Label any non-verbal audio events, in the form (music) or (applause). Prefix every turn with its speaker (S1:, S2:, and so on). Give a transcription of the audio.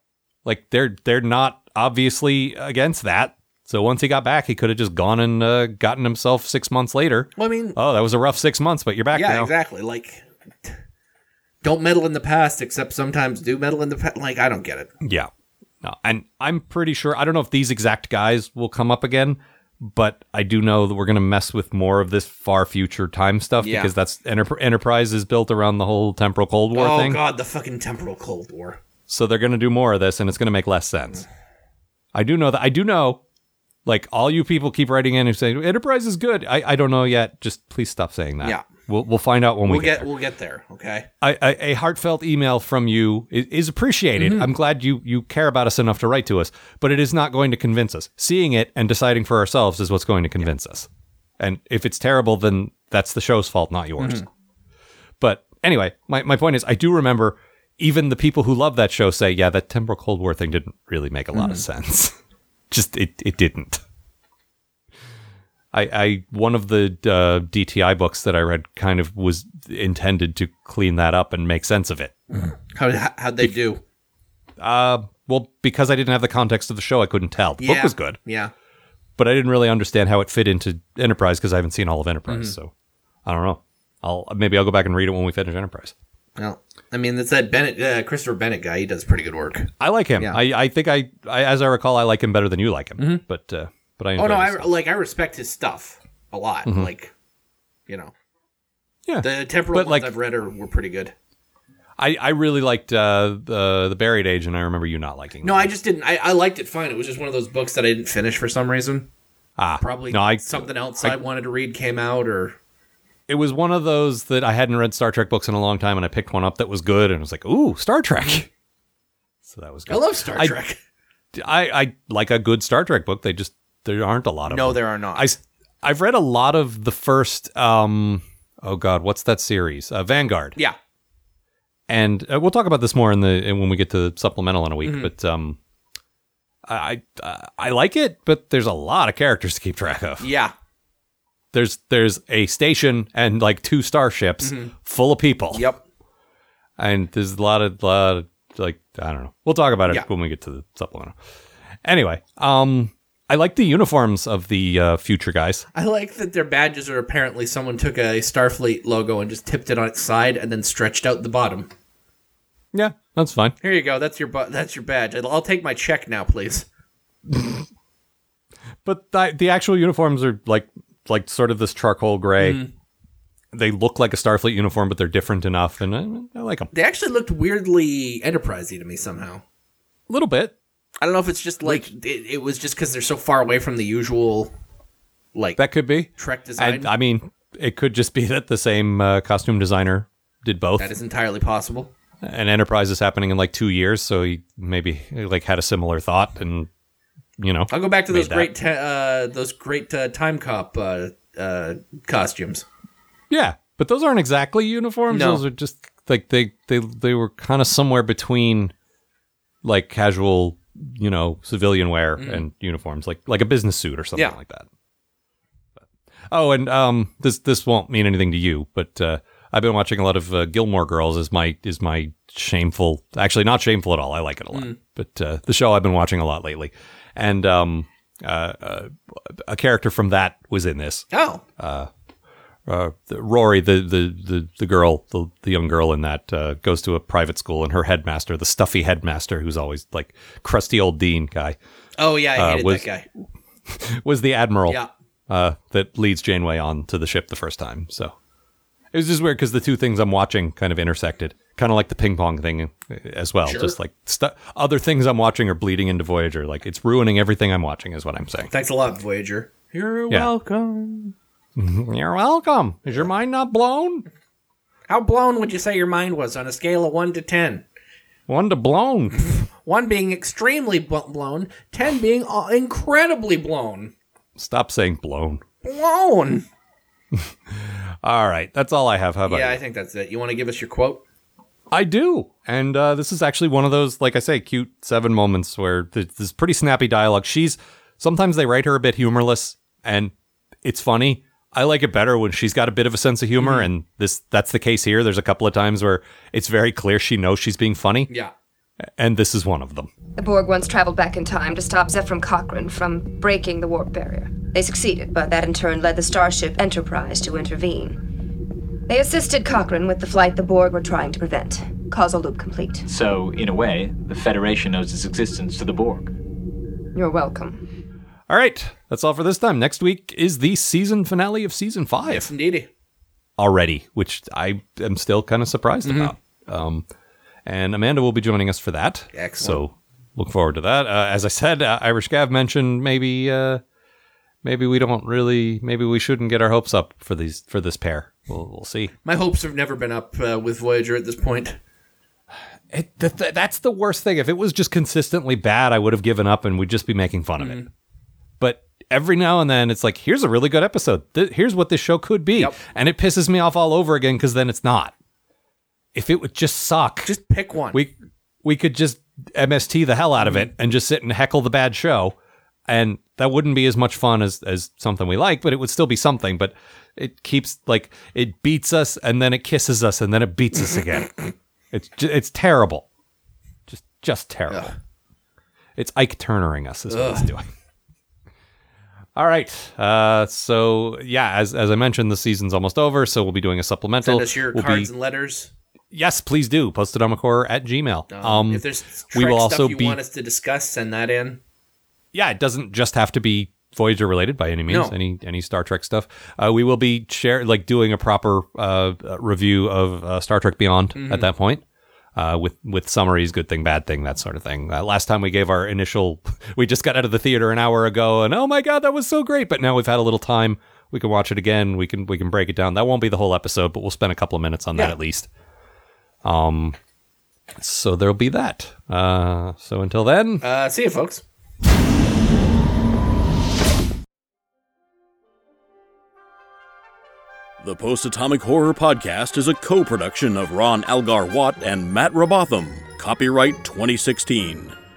S1: Like they're they're not obviously against that. So once he got back, he could have just gone and uh, gotten himself six months later.
S2: Well, I mean,
S1: Oh, that was a rough six months, but you're back
S2: yeah,
S1: now.
S2: exactly. Like, don't meddle in the past, except sometimes do meddle in the past. Like, I don't get it.
S1: Yeah. No, and I'm pretty sure I don't know if these exact guys will come up again, but I do know that we're going to mess with more of this far future time stuff
S2: Yeah.
S1: because that's Enter- Enterprise is built around the whole temporal Cold War
S2: oh
S1: thing.
S2: God, the fucking temporal Cold War.
S1: So they're going to do more of this and it's going to make less sense. I do know that. I do know, like, all you people keep writing in and saying, Enterprise is good. I, I don't know yet. Just please stop saying that.
S2: Yeah.
S1: We'll, we'll find out when we
S2: We'll
S1: get,
S2: get
S1: there.
S2: we'll get there. Okay.
S1: I, I, a heartfelt email from you is, is appreciated. I'm glad you, you care about us enough to write to us, but it is not going to convince us. Seeing it and deciding for ourselves is what's going to convince us. And if it's terrible, then that's the show's fault, not yours. But anyway, my, my point is I do remember even the people who love that show say, yeah, that temporal Cold War thing didn't really make a lot of sense. (laughs) Just it, it didn't. I, I one of the uh, DTI books that I read kind of was intended to clean that up and make sense of it.
S2: How how'd they do?
S1: Uh, well, because I didn't have the context of the show, I couldn't tell. The
S2: Yeah.
S1: book was good,
S2: Yeah.
S1: but I didn't really understand how it fit into Enterprise because I haven't seen all of Enterprise.
S2: Mm-hmm.
S1: So I don't know. I'll maybe I'll go back and read it when we finish Enterprise.
S2: Well, I mean, it's that Bennett, uh, Christopher Bennett guy. He does pretty good work.
S1: I like him.
S2: Yeah. Mm-hmm.
S1: I, I think I, I as I recall, I like him better than you like him. But uh, but I enjoy
S2: Oh no,
S1: his
S2: I
S1: stuff. Mm-hmm.
S2: like I respect his stuff a lot. Like, you know,
S1: yeah.
S2: the temporal
S1: But,
S2: ones
S1: like-
S2: I've read are were pretty good.
S1: I, I really liked uh, the the Buried Age, and I remember you not liking.
S2: No,
S1: it.
S2: I just didn't. I, I liked it fine. It was just one of those books that I didn't finish for some reason.
S1: ah,
S2: Probably
S1: no. I
S2: something else I, wanted to read came out, or
S1: it was one of those that I hadn't read Star Trek books in a long time, and I picked one up that was good, and I was like, ooh, Star Trek. (laughs) So that was good.
S2: Mm-hmm. I love Star
S1: I-
S2: Trek. (laughs)
S1: I, I like a good Star Trek book. They just there aren't a lot of.
S2: no,
S1: them.
S2: there are not.
S1: I s- I've read a lot of the first. Um, oh God, what's that series? Uh, Vanguard.
S2: yeah,
S1: and uh, we'll talk about this more in the in when we get to supplemental in a week.
S2: Mm-hmm.
S1: But um, I I I like it, but there's a lot of characters to keep track of.
S2: yeah.
S1: There's there's a station and like two starships
S2: Mm-hmm.
S1: full of people.
S2: Yep.
S1: and there's a lot of lot of, like I don't know. We'll talk about it
S2: Yeah.
S1: when we get to the supplemental. Anyway, um, I like the uniforms of the uh, future guys.
S2: I like that their badges are apparently someone took a Starfleet logo and just tipped it on its side and then stretched out the bottom.
S1: Yeah, that's fine.
S2: Here you go. That's your bu- that's your badge. I'll, I'll take my check now, please.
S1: But the, the actual uniforms are like like sort of this charcoal gray. They look like a Starfleet uniform, but they're different enough, and I, I like them
S2: They actually looked weirdly enterprisey to me somehow.
S1: a little bit.
S2: I don't know if it's just like it, it was just because they're so far away from the usual like
S1: That could be.
S2: Trek design.
S1: And I mean, it could just be that the same uh, costume designer did both.
S2: that is entirely possible.
S1: and Enterprise is happening in like two years, so he maybe like had a similar thought, and you know,
S2: I'll go back to
S1: Made
S2: those
S1: that.
S2: great, ta- uh, those great uh, time cop uh, uh, costumes.
S1: Yeah, but those aren't exactly uniforms.
S2: No.
S1: Those are just like they they they were kind of somewhere between like casual you know, civilian wear and uniforms, like like a business suit or something
S2: Mm-hmm. Yeah.
S1: like that. Oh, and um, this this won't mean anything to you, but uh, I've been watching a lot of uh, Gilmore Girls. Is my is my shameful? Actually, not shameful at all. I like it a lot,
S2: Mm.
S1: but uh, the show I've been watching a lot lately, and um, uh, uh, a character from that was in this.
S2: Oh,
S1: Uh, the, Rory, the, the the the girl, the the young girl in that uh, goes to a private school, and her headmaster, the stuffy headmaster, who's always like crusty old dean guy,
S2: oh yeah, I hated
S1: Uh, was-
S2: that guy.
S1: was the admiral
S2: Yeah.
S1: uh, that leads Janeway on to the ship the first time. So it was just weird because the two things I'm watching kind of intersected, kind of like the ping pong thing uh, as well. Just like stu other things I'm watching are bleeding into Voyager. Like it's ruining everything I'm watching, is what I'm saying. (laughs)
S2: Thanks a lot, Voyager. You're
S1: Yeah.
S2: welcome.
S1: You're welcome. Is your mind not blown?
S2: How blown would you say your mind was on a scale of one to ten?
S1: One to blown.
S2: One being extremely bl- blown, ten being all- incredibly blown.
S1: Stop saying blown.
S2: Blown.
S1: All right, that's all I have. How about
S2: Yeah,
S1: you?
S2: I think that's it. You want to give us your quote?
S1: I do. And uh, this is actually one of those, like I say, cute seven moments where th- this pretty snappy dialogue. She's sometimes they write her a bit humorless, and it's funny. I like it better when she's got a bit of a sense of
S2: Mm-hmm.
S1: humor, and this that's the case here. There's a couple of times where it's very clear she knows she's being funny,
S2: Yeah.
S1: and this is one of them.
S3: The Borg once traveled back in time to stop Zephram Cochrane from breaking the warp barrier. They succeeded, but that in turn led the starship Enterprise to intervene. They assisted Cochrane with the flight the Borg were trying to prevent. Causal loop complete.
S4: So, in a way, the Federation owes its existence to the Borg.
S3: You're welcome.
S1: All right, that's all for this time. Next week is the season finale of season five.
S2: Indeedy.
S1: already, which I am still kind of surprised about. Um, and Amanda will be joining us for that.
S2: Excellent.
S1: So look forward to that. Uh, as I said, uh, Irish Gav mentioned maybe uh, maybe we don't really maybe we shouldn't get our hopes up for these for this pair. We'll, we'll see.
S2: My hopes have never been up uh, with Voyager at this point.
S1: It, th- th- that's the worst thing. If it was just consistently bad, I would have given up and we'd just be making fun of it. But every now and then, it's like, here's a really good episode. Th- here's what this show could be.
S2: Yep.
S1: And it pisses me off all over again because then it's not. If it would just suck,
S2: Just pick one.
S1: we we could just MST the hell out of it and just sit and heckle the bad show, and that wouldn't be as much fun as as something we like, but it would still be something. But it keeps like it beats us and then it kisses us and then it beats
S2: (laughs)
S1: us again. it's ju- it's terrible, just just terrible. It's Ike Turnering us is what it's doing. (laughs) All right. Uh, so yeah, as as I mentioned, the season's almost over, so we'll be doing a supplemental.
S2: Send us your
S1: We'll be-
S2: cards and letters.
S1: Yes, please do. Post it on McCore at Gmail. Um,
S2: Oh, if there's
S1: we
S2: Trek
S1: will also
S2: stuff you
S1: be-
S2: want us to discuss, send that in.
S1: yeah, it doesn't just have to be Voyager related by any means.
S2: No.
S1: Any any Star Trek stuff. Uh, we will be share like doing a proper uh, uh, review of uh, Star Trek Beyond
S2: Mm-hmm.
S1: at that point. Uh, with with summaries, good thing, bad thing, that sort of thing. Uh, last time we gave our initial, (laughs) we just got out of the theater an hour ago, and oh my god, that was so great! But now we've had a little time. We can watch it again. We can we can break it down. That won't be the whole episode, but we'll spend a couple of minutes on that
S2: Yeah.
S1: at least. Um, so there'll be that. Uh, so until then,
S2: Uh, see you, folks.
S5: The Post Atomic Horror Podcast is a co production of Ron Algar Watt and Matt Robotham. Copyright 2016.